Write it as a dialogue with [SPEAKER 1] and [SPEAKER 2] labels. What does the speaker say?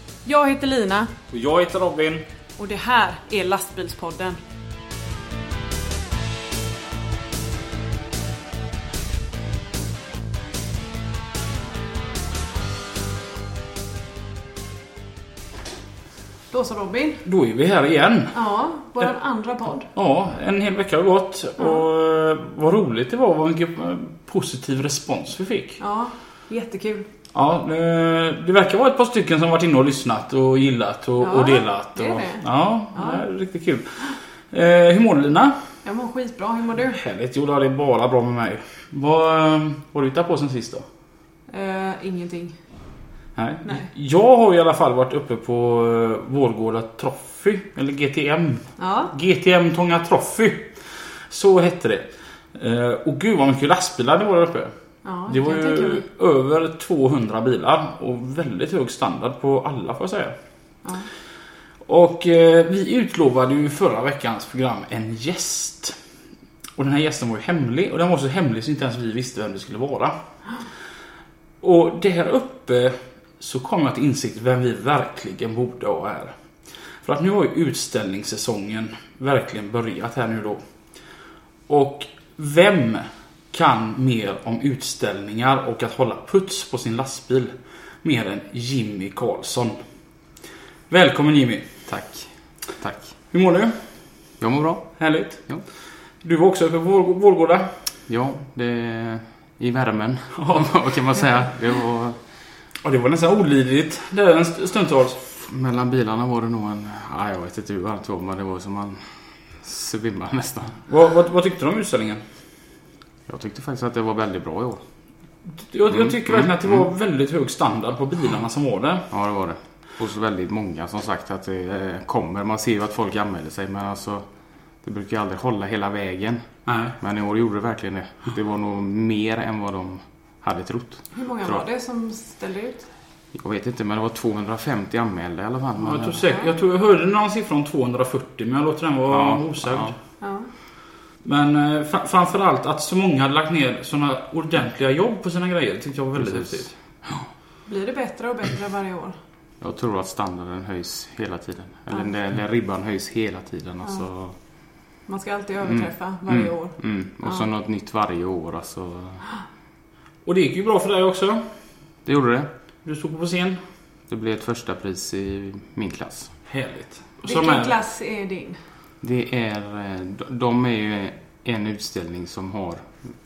[SPEAKER 1] Jag heter Lina
[SPEAKER 2] Och jag heter Robin.
[SPEAKER 1] och det här är Lastbilspodden. Då så Robin.
[SPEAKER 2] Då är vi här igen.
[SPEAKER 1] Ja, våran andra podd.
[SPEAKER 2] Ja, en hel vecka har gått. Och eh, vad roligt det var. Vad mycket eh, positiv respons vi fick.
[SPEAKER 1] Ja, jättekul.
[SPEAKER 2] Ja, eh, det verkar vara ett par stycken som varit inne och lyssnat och gillat och,
[SPEAKER 1] Ja,
[SPEAKER 2] och delat.
[SPEAKER 1] det är
[SPEAKER 2] och,
[SPEAKER 1] det.
[SPEAKER 2] Ja,
[SPEAKER 1] Ja.
[SPEAKER 2] det är riktigt kul. Eh, hur mår du Lina?
[SPEAKER 1] Jag mår skitbra, hur mår du?
[SPEAKER 2] Härligt. Jo, det är bara bra med mig. Vad eh, har du hittat på sen sist då?
[SPEAKER 1] Eh, ingenting.
[SPEAKER 2] Nej.
[SPEAKER 1] Nej.
[SPEAKER 2] Jag har i alla fall varit uppe på eh, Vårgårda Trophy, eller GTM.
[SPEAKER 1] Ja,
[SPEAKER 2] GTM Tånga Trophy. Så hette det. Eh, Och gud vad mycket lastbilar det var där uppe.
[SPEAKER 1] ja
[SPEAKER 2] Det var
[SPEAKER 1] kan jag tänka mig.
[SPEAKER 2] ju över 200 bilar och väldigt hög standard på alla får jag säga.
[SPEAKER 1] Ja.
[SPEAKER 2] Och eh, vi utlovade ju i förra veckans program en gäst. Och den här gästen var ju hemlig och den var så hemlig så inte ens vi visste vem det skulle vara. Och där uppe så kom jag till insikt vem vi verkligen borde ha här. För att nu har ju utställningssäsongen verkligen börjat här nu då. Och vem kan mer om utställningar och att hålla puts på sin lastbil mer än Jimmy Karlsson? Välkommen Jimmy!
[SPEAKER 3] Tack. Tack.
[SPEAKER 2] Hur mår du?
[SPEAKER 3] Jag mår bra.
[SPEAKER 2] Härligt?
[SPEAKER 3] Ja.
[SPEAKER 2] Du var också uppe på Vår- Vårgårda?
[SPEAKER 3] Ja, det är i värmen. Vad kan man säga? Det var,
[SPEAKER 2] Ja, det var nästan olidligt där en st- stundtals.
[SPEAKER 3] mellan bilarna var det nog en... Ja, jag vet inte hur allt var, men det var som man svimmade nästan.
[SPEAKER 2] Vad, vad, vad tyckte du om utställningen?
[SPEAKER 3] Jag tyckte faktiskt att det var väldigt bra i år.
[SPEAKER 2] Jag, jag
[SPEAKER 3] Mm,
[SPEAKER 2] tycker
[SPEAKER 3] mm,
[SPEAKER 2] verkligen att det var väldigt hög standard på bilarna som var där.
[SPEAKER 3] Ja, det var det. Och så väldigt många som sagt att det eh, kommer. Man ser ju att folk anmäler sig, men alltså... Det brukar ju aldrig hålla hela vägen.
[SPEAKER 2] Nej.
[SPEAKER 3] Men i år gjorde det verkligen det. Det var nog mer än vad de hade trott.
[SPEAKER 1] Hur många
[SPEAKER 3] Bra.
[SPEAKER 1] var det som ställde ut?
[SPEAKER 3] Jag vet inte, men det var 250 anmälda i alla fall. Men,
[SPEAKER 2] Jag tror, säkert, jag tror jag hörde någon siffra om 240 men jag låter den vara
[SPEAKER 3] Ja,
[SPEAKER 2] osagd.
[SPEAKER 3] ja.
[SPEAKER 1] Ja.
[SPEAKER 2] Men eh, fra- framförallt att så många hade lagt ner sådana ordentliga jobb på sina grejer tyckte jag var väldigt
[SPEAKER 3] Precis.
[SPEAKER 2] häftigt.
[SPEAKER 1] Blir det bättre och bättre varje år?
[SPEAKER 3] Jag tror att standarden höjs hela tiden. Eller
[SPEAKER 1] Ja.
[SPEAKER 3] den, den ribban höjs hela tiden. Alltså.
[SPEAKER 1] Man ska alltid överträffa varje år.
[SPEAKER 3] Mm. Och så
[SPEAKER 1] Ja.
[SPEAKER 3] något nytt varje år. Alltså.
[SPEAKER 2] Och det gick ju bra för dig också.
[SPEAKER 3] Det gjorde det.
[SPEAKER 2] Du stod på scen.
[SPEAKER 3] Det blev ett första pris i min klass.
[SPEAKER 2] Härligt. Och så
[SPEAKER 1] Vilken
[SPEAKER 2] med-
[SPEAKER 1] klass är din?
[SPEAKER 3] Det är, eh, de- de är ju en utställning som har,